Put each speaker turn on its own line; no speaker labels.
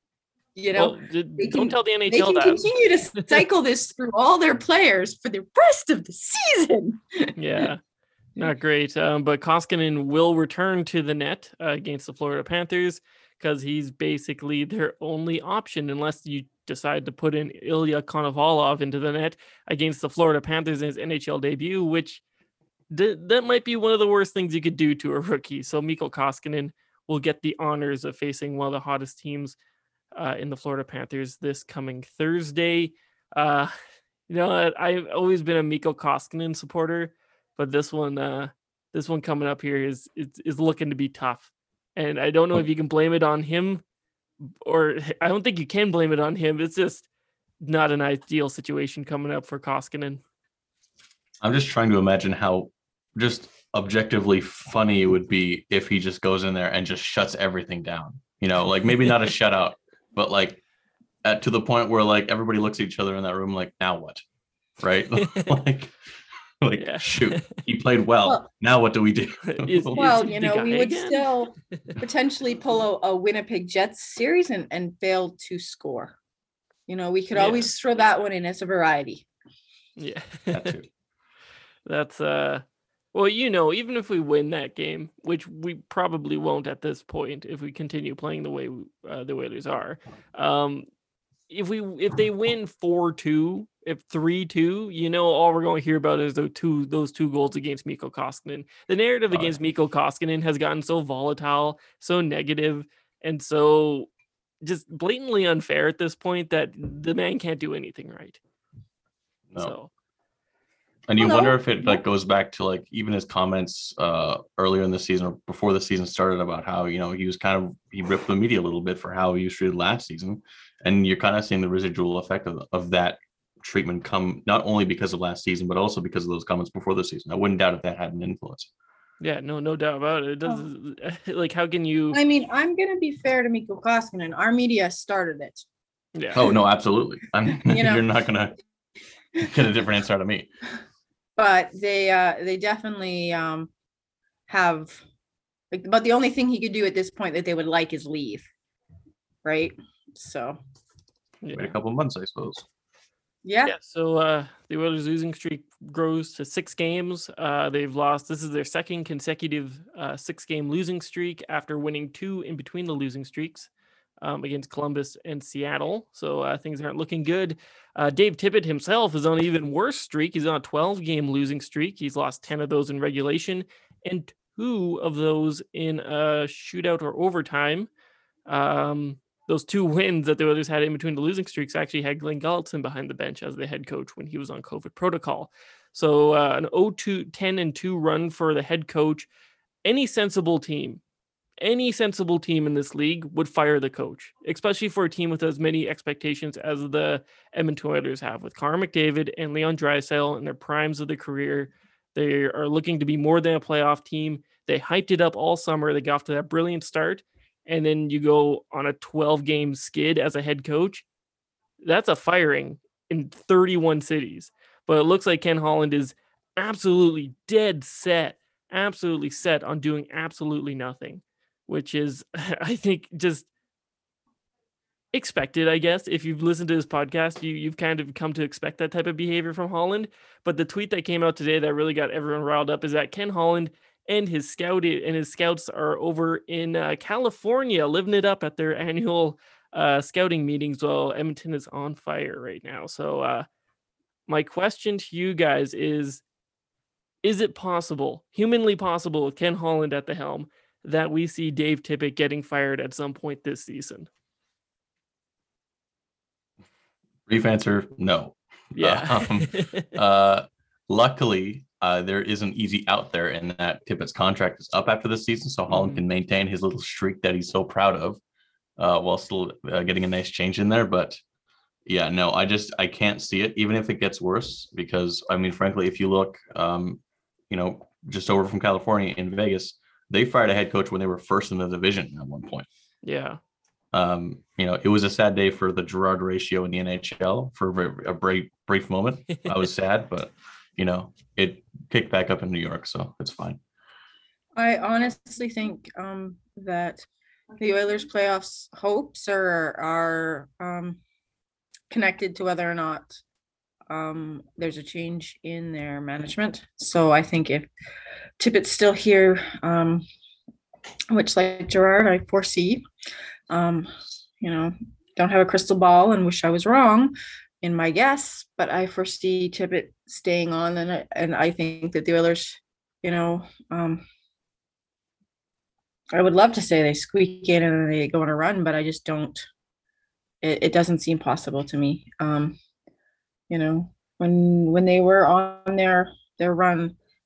You know,
well,
they
don't
can-
tell the
they can
that.
continue to cycle this through all their players for the rest of the season.
yeah, not great. Um, but Koskinen will return to the net uh, against the Florida Panthers because he's basically their only option unless you decide to put in Ilya Konovalov into the net against the Florida Panthers in his NHL debut, which th- that might be one of the worst things you could do to a rookie. So Mikko Koskinen will get the honors of facing one of the hottest teams uh, in the Florida Panthers this coming Thursday. Uh, you know, I've always been a Mikko Koskinen supporter, but this one, uh, this one coming up here is is, is looking to be tough, and I don't know if you can blame it on him, or I don't think you can blame it on him. It's just not an ideal situation coming up for Koskinen.
I'm just trying to imagine how just objectively funny it would be if he just goes in there and just shuts everything down. You know, like maybe not a shutout, but like at to the point where like everybody looks at each other in that room like now what? Right? like like
Yeah.
shoot, he played well.
Well-
now what do we do?
Is-
Well,
is
you know, we would
again?
still potentially pull a, a Winnipeg Jets series and, and fail to score. You know, we could
Yeah.
always throw that one in as a variety.
Yeah.
That too.
That's uh well, you know, even if we win that game, which we probably won't at this point if we continue playing the way we- uh, the Whalers are. Um if we if they win 4-2, if 3-2, you know all we're going to hear about is those two those two goals against Mikko Koskinen. The narrative
Oh, yeah.
against Mikko Koskinen has gotten so volatile, so negative, and so just blatantly unfair at this point that the man can't do anything right.
No.
So
And you
Well,
wonder
no,
if it like goes back to like even his comments uh earlier in the season or before the season started about how you know he was kind of he ripped the media a little bit for how he was treated last season, and you're kind of seeing the residual effect of, of that treatment come not only because of last season but also because of those comments before the season. I wouldn't doubt if that had an influence.
Yeah, no, no doubt about it. It
Oh.
does like how can you
I mean, I'm gonna be fair to Mikko Koskinen. Our media started it.
yeah.
Oh no, absolutely. I'm
You know.
you're not gonna get a different answer out of me.
but they uh they definitely um have like but the only thing he could do at this point that they would like is leave right so
Wait
yeah.
a couple of months, I suppose.
Yeah,
Yeah, so uh the Oilers losing streak grows to six games. Uh they've lost this is their second consecutive uh six game losing streak after winning two in between the losing streaks um, against Columbus and Seattle. So uh, things aren't looking good. Uh, Dave Tippett himself is on an even worse streak. He's on a 12 game losing streak. He's lost 10 of those in regulation and two of those in a shootout or overtime. Um, those two wins that the Oilers had in between the losing streaks actually had Glen Gulutzan behind the bench as the head coach when he was on COVID protocol. So uh, an 0-2, 10 and 2 run for the head coach. Any sensible team, any sensible team in this league would fire the coach, especially for a team with as many expectations as the Edmonton Oilers have with Connor McDavid and Leon Draisaitl in their primes of their career. They are looking to be more than a playoff team. They hyped it up all summer. They got off to that brilliant start, and then you go on a 12 game skid as a head coach. That's a firing in 31 cities. But it looks like Ken Holland is absolutely dead set, absolutely set on doing absolutely nothing, which is, I think, just expected, I guess. If you've listened to this podcast, you you've kind of come to expect that type of behavior from Holland. But the tweet that came out today that really got everyone riled up is that Ken Holland and his scout and his scouts are over in uh, California living it up at their annual uh, scouting meetings while Edmonton is on fire right now. So uh, my question to you guys is is it possible, humanly possible with Ken Holland at the helm, that we see Dave Tippett getting fired at some point this season?
Brief answer: No.
Yeah.
Um, Uh, luckily, uh, there is an easy out there, in that Tippett's contract is up after the season, so Holland
Mhm.
can maintain his little streak that he's so proud of, uh, while still uh, getting a nice change in there. But yeah, no, I just I can't see it, even if it gets worse, because I mean, frankly, if you look, um, you know, just over from California in Vegas, they fired a head coach when they were first in the division at one point.
yeah.
Um, you know, it was a sad day for the Gerard ratio in the NHL for a very- a brief brief moment. I was sad, but you know, it kicked back up in New York, so it's fine.
i honestly think um that the oilers playoffs hopes are are um connected to whether or not um there's a change in their management so i think if tippett's still here um which like gerard i foresee um you know don't have a crystal ball and wish i was wrong in my guess but i foresee tippett staying on and I, and i think that the oilers you know um I would love to say they squeak in and they go on a run, but I just don't. it, it doesn't seem possible to me. Um, you know, when when they were on their their run